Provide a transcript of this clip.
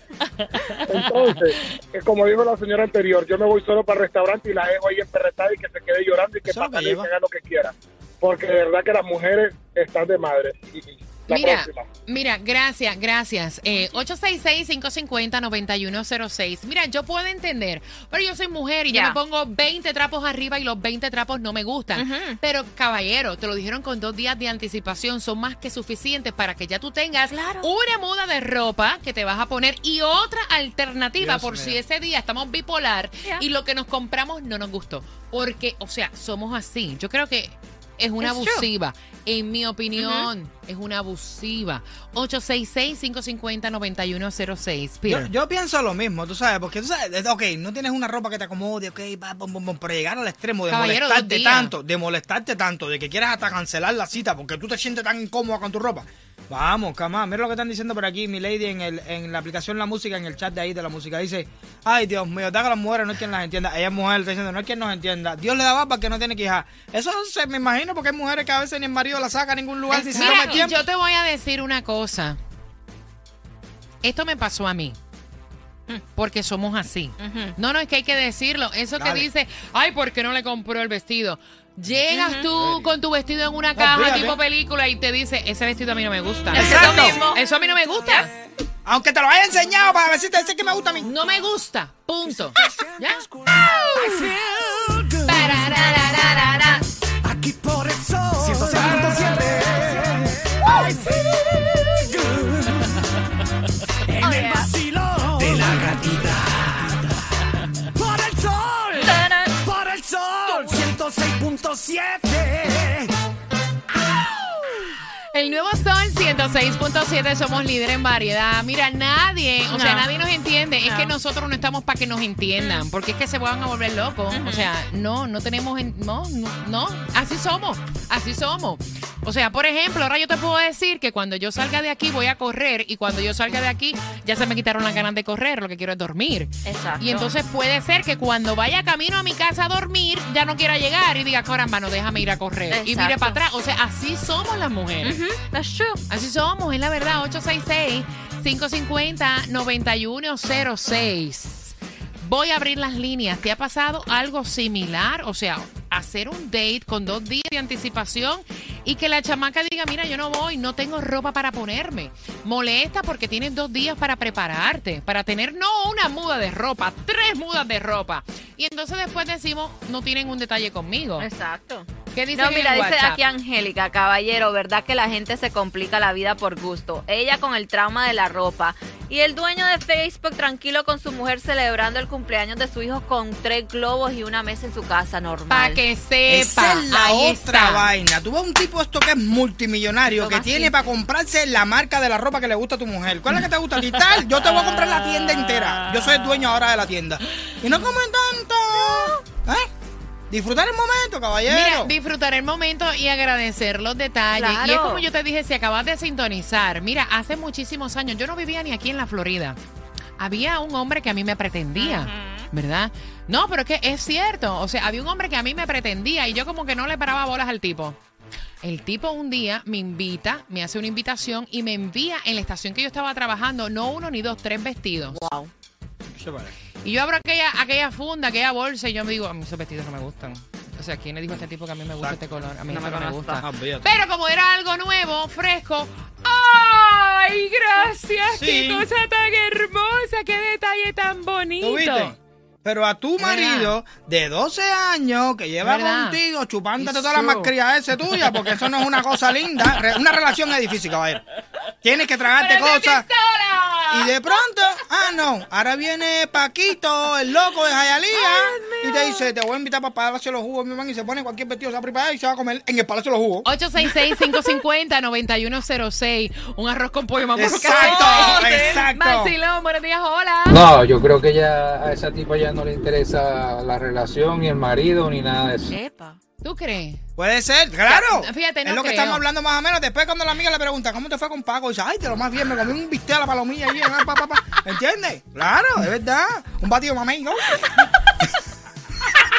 Entonces, es como dijo la señora anterior, yo me voy solo para el restaurante y la dejo ahí emperretada y que se quede llorando y que patale y que haga lo que quiera. Porque de verdad que las mujeres están de madre. Y la Mira, próxima. mira, gracias, gracias. Eh, 866-550-9106. Mira, yo puedo entender, pero yo soy mujer y yo Ya. me pongo 20 trapos arriba y los 20 trapos no me gustan. Pero, caballero, te lo dijeron con dos días de anticipación, son más que suficientes para que ya tú tengas Claro. una muda de ropa que te vas a poner y otra alternativa Dios por mío. si ese día estamos bipolar y lo que nos compramos no nos gustó. Porque, o sea, somos así. Yo creo que es una It's true. En mi opinión, es una abusiva. 866-550-9106. Yo, yo pienso lo mismo, tú sabes, porque tú sabes, ok, no tienes una ropa que te acomode, ok, pum, pum, pum, pero llegar al extremo de Caballero, molestarte tanto, de molestarte tanto, de que quieras hasta cancelar la cita porque tú te sientes tan incómoda con tu ropa. Vamos, cama, mira lo que están diciendo por aquí, mi lady, en, el, en la aplicación La Música, en el chat de ahí de la música, dice, ay, Dios mío, da que las mujeres no es quien las entienda. Ella es mujer, está diciendo, no es quien nos entienda. Dios le da barba que no tiene que hija. Eso se me imagino porque hay mujeres que a veces ni el marido la saca a ningún lugar, ni se toma Mira, tiempo. yo te voy a decir una cosa. Esto me pasó a mí. Porque somos así. No, no, es que hay que decirlo. Eso que dice, ay, ¿por qué no le compró el vestido? Llegas tú con tu vestido en una caja Olvídate. tipo película y te dice, ese vestido a mí no me gusta. Exacto. Eso mismo. Eso a mí no me gusta. Aunque te lo haya enseñado para decirte ese que me gusta a mí. No me gusta. Punto. ¿Ya? 106.7 somos líder en variedad. Mira, nadie, o sea, No. nadie nos entiende. Es No. que nosotros no estamos para que nos entiendan, porque es que se van a volver locos. O sea, no, no tenemos, en- no, no, no, así somos, así somos. O sea, por ejemplo, ahora yo te puedo decir que cuando yo salga de aquí voy a correr y cuando yo salga de aquí ya se me quitaron las ganas de correr, lo que quiero es dormir. Exacto. Y entonces puede ser que cuando vaya camino a mi casa a dormir ya no quiera llegar y diga, caramba, no déjame ir a correr. Y mire Exacto. para atrás. O sea, así somos las mujeres. Ujú, That's true. Así somos, es la verdad. 866-550-9106. Voy a abrir las líneas. ¿Te ha pasado algo similar? O sea, hacer un date con dos días de anticipación y que la chamaca diga, mira, yo no voy, no tengo ropa para ponerme. Molesta porque tienes dos días para prepararte, para tener no una muda de ropa, tres mudas de ropa. Y entonces después decimos, no tienen un detalle conmigo. Exacto. ¿Qué dice No, mira, dice WhatsApp? aquí Angélica, caballero, ¿verdad que la gente se complica la vida por gusto? Ella con el trauma de la ropa y el dueño de Facebook tranquilo con su mujer celebrando el cumpleaños de su hijo con tres globos y una mesa en su casa normal. Para que sepa. Esa es la Ahí otra está. vaina. Tú ves un tipo esto que es multimillonario, Lo que tiene para comprarse la marca de la ropa que le gusta a tu mujer. ¿Cuál es la que te gusta a ti? Tal, yo te voy a comprar la tienda entera. Yo soy el dueño ahora de la tienda. Y no comen tanto. ¿Eh? Disfrutar el momento, caballero. Mira, disfrutar el momento y agradecer los detalles. Claro. Y es como yo te dije, si acabas de sintonizar, mira, hace muchísimos años, yo no vivía ni aquí en la Florida. Había un hombre que a mí me pretendía, ¿verdad? No, pero es que es cierto. O sea, había un hombre que a mí me pretendía y yo como que no le paraba bolas al tipo. El tipo un día me invita, me hace una invitación y me envía en la estación que yo estaba trabajando, no uno ni dos, tres vestidos. Wow. Se vale. Y yo abro aquella, aquella funda, aquella bolsa y yo me digo, a mí esos vestidos no me gustan. O sea, ¿quién le dijo a este tipo que a mí me gusta este color? A mí No me no me conozco. gusta. Pero como era algo nuevo, fresco, ¡ay, gracias! Sí. ¡Qué cosa tan hermosa! ¡Qué detalle tan bonito! ¿Tú viste? Pero a tu marido de 12 años que lleva ¿Verdad? contigo chupándote It's toda la true. mascarilla ese tuya, porque eso no es una cosa linda. Re- Una relación es difícil, caballero. Tienes que tragarte ¡Pero qué cosas. Y de pronto, ah, no, ahora viene Paquito, el loco de Jayalía, y te dice, te voy a invitar para Palacio de los Jugos, mi hermano, y se pone cualquier vestido, se aprieta y se va a comer en el Palacio de los Jugos. 866-550-9106. Un arroz con pollo, mamá. Exacto, exacto. Vacilón, buenos días, hola. No, yo creo que ya a esa tipa ya no le interesa la relación, ni el marido, ni nada de eso. Epa. ¿Tú crees? Puede ser, claro. Ya, fíjate, no es lo que estamos hablando más o menos. Después cuando la amiga le pregunta, ¿cómo te fue con Paco? Dice, ay, te lo más bien, me comí un bistec a la palomilla ahí, ah, pa, pa, pa. ¿entiendes? Claro, es verdad. Un batido mamey, ¿no?